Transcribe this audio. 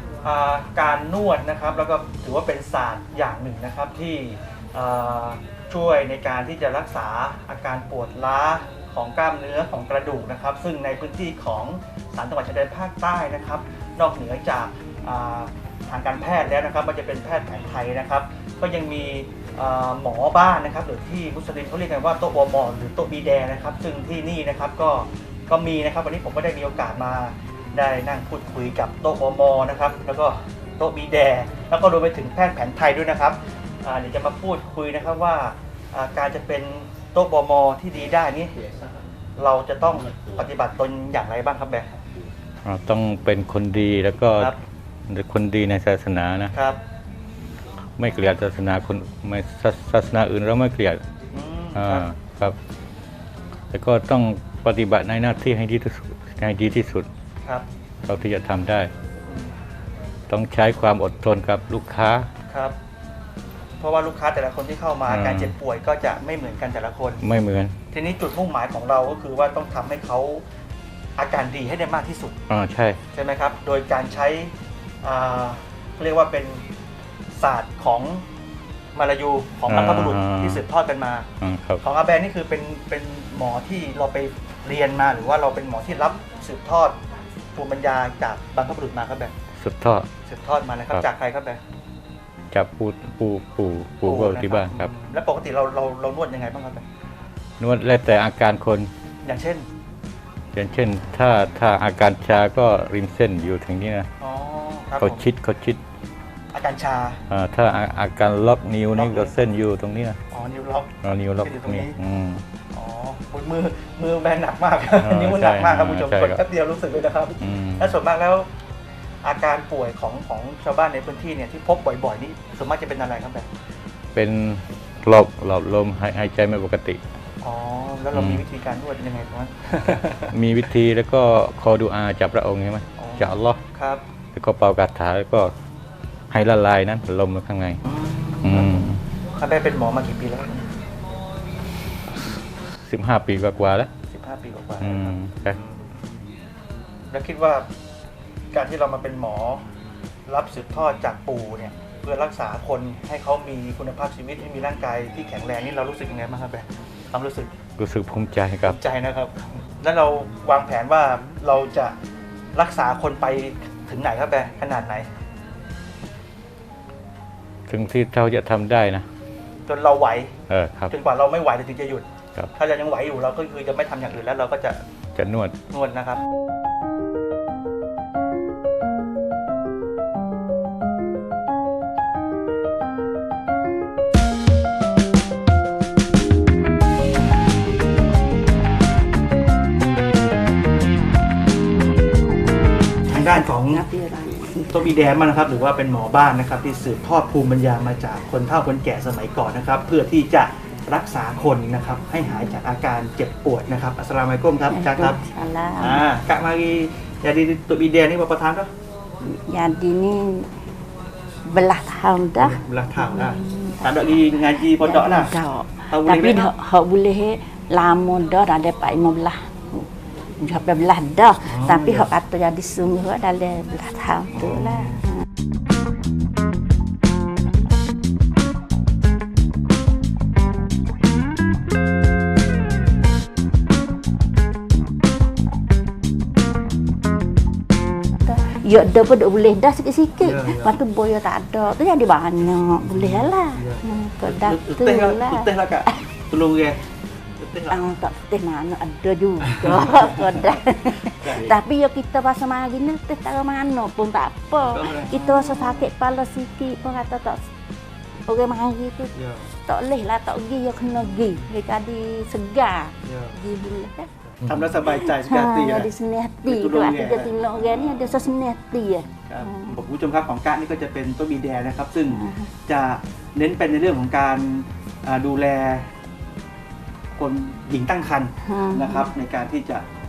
อ่าการนวดนะครับแล้วก็ถือว่าเป็นศาสตร์อย่างหนึ่งนะครับที่อ่าช่วยในการที่จะรักษาอาการปวดล้าของกล้ามเนื้อของกระดูกนะครับ ซึ่งในพื้นที่ของสามจังหวัดชายแดนภาคใต้นะครับ นอกเหนือจากอ่าทางการแพทย์แล้วนะครับมันจะเป็นแพทย์แผนไทยนะครับ ก็ยังมี หมอบ้านนะครับหรือที่มุสลิมเขาเรียกกันว่าโต๊ะวอมอหรือโต๊ะบีแดนะครับ ซึ่งที่นี่นะครับก็ก็มีนะครับ วันนี้ผมก็ได้มีโอกาสมาได้นั่งพูดคุยกับโต๊ะอมนะครับ แล้วก็โต๊ะบีแดแล้วก็รวมไปถึงแพทย์แผนไทยด้วยนะครับอ่าเดี๋ยวจะมาพูดคุยนะครับว่าอ่าการจะเป็นโต๊ะบมที่ดีได้นี่เราจะต้องปฏิบัติตนอย่างไรบ้างครับแบงค์ออ่าต้องเป็นคนดีแล้วก็ครับคนดีในศาสนานะครับ ไม่เกลียดศาสนาคนไม่ศาศาสนาอื่นเราไม่เกลียดอืมอ่าครับครับแล้วก็ต้องปฏิบัติในหน้าที่ให้ดีที่สุดให้ดีที่สุดครับเท่าที่จะทำได้ ต้องใช้ความอดทนกับลูกค้าครับเพราะว่าลูกค้าแต่ละคนที่เข้ามาอืมการเจ็บป่วยก็จะไม่เหมือนกันแต่ละคน ไม่เหมือน ทีนี้จุดมุ่งหมายของเราก็คือว่าต้องทำให้เขาอาการดีให้ได้มากที่สุดอ่าใช่ใช่ไหมครับ โดยการใช้อ่าเรียกว่าเป็น ศาสตร์ของมาลายูของบรรพบุรุษที่สืบทอดกันมาอ่าครับของอาแบนนี่คือเป็นเป็นหมอที่เราไปเรียนมาหรือว่าเราเป็นหมอที่รับสืบทอดภูมิปัญญาจากบรรพบุรุษมาครับแบบสุดทอดสืบทอดมานะครับครับจากใครครับแบบจากปูปูปูปูก็นะที่บ้านครับ แล้วปกติเราเราเรานวดยังไงบ้างครับแบบนวดแล้วแต่อาการคนอย่างเช่น อย่างเช่น ถ้าถ้าอาการชาก็ริมเส้นอยู่ถึงนี้นะอ๋อครับเขาผมชิดเขาชิด อาการชาอ่าถ้าอาอาการล็อกนิ้วล็นี่อกนิ้วก็เส้นอยู่ตรงนี้นะอ๋อนิ้วล็อก เอานิ้วล็อกเส้นอยู่ตรงนี้นี่อืม อ๋ออุ๊ยมือมือแบนหนักมากอ่านิ้วหนักมากครับใช่คุณผู้ชมใช่กดครับ แป๊บเดียวรู้สึกเลยนะครับ อืม และส่วนมากแล้ว อาการป่วยของของชาวบ้านในพื้นที่เนี่ยที่พบบ่อยๆนี่ส่วนมากจะเป็นอะไรครับแบบเป็นหลบหลบลมหายหายใจไม่ปกติ อ๋อแล้วเราอืมมีวิธีการนวดยังไงบ้างมีวิธีแล้วก็คอดูอาจากพระองค์ใช่ไหมอ๋อจากอัลลอฮ์ครับ แล้วก็เป่ากาถาแล้วก็ ให้ละลายนั้นลมข้างในอืมอาแบนเป็นหมอมากี่ปีแล้วสิบห้าปีกว่าๆแล้วสิบห้าปีกว่าๆอืมนะคครัรับบแล้วคิดว่าการที่เรามาเป็นหมอ รับสืบทอดจากปู่เนี่ย เพื่อรักษาคนให้เขามีคุณภาพชีวิตให้มีร่างกายที่แข็งแรงนี่เรารู้สึกยังไงบ้างครับแบนความรู้สึกรู้สึกภูมิใจครับใจนะครับ แล้วเราวางแผนว่าเราจะรักษาคนไปถึงไหนครับแบร์ขนาดไหน ถึงที่เราจะทำได้นะ จนเราไหวเออครับ จนกว่าเราไม่ไหวเราถึงจะหยุด ครับ ถ้าเรายังไหวอยู่เราก็คือจะไม่ทำอย่างอื่นแล้วเราก็จะจะนวด นวดนะครับ ทางด้านของ ตัวบีแดนมานะครับหรือว่าเป็นหมอบ้านนะครับที่สืบทอดภูมิปัญญามาจากคนเฒ่าคนแก่สมัยก่อนนะครับ เพื่อที่จะรักษาคนนะครับให้หายจากอาการเจ็บปวดนะครับอัสสลามุอะลัยกุมครับอาจารย์ครับ Salam. อ่ากะมารี jadi ตัวบีแดนนี่ berapa tahun dah Jadi ni belah tahun dah. belah tahun dah tak ada lagi ngaji pondok lah Tak. Tahu boleh Tapi belah? hak hak boleh lama dah dah dapat 15. Sampai belah dah. Tapi ya. hak kata jadi sungguh dalam belah tahun tu lah. Ya ada pun tak boleh dah sikit-sikit. Ya, ya. Lepas tu boya tak ada. Tu jadi banyak. Boleh lah. Ya. Hmm, Kedak tu letih lah lah. letih lah kak tolong dia letih lah Ah, tak teh mana ada juga kedak. Tapi ya kita pasal mari ni teh tak mana pun tak apa. Tak boleh. Kita rasa sakit kepala sikit pun kata tak orang mari tu ya tak leh lah tak pergi ya kena pergi. Dia jadi segar. ya Pergi boleh kan. ทำแล้วสบายใจสุขภาพดี Ha, นะ ada seni hati Betul tu dong, aku ya. dia tengok orang ni ada seni hati ya. ครับผมคุณผู้ชมครับของกะนี่ก็จะเป็นต้นบีแดนนะครับ ซึ่งจะเน้นเป็นในเรื่องของการอ่าดูแล คนหญิงตั้งครรภ์ Ha. นะครับ ในการที่จะ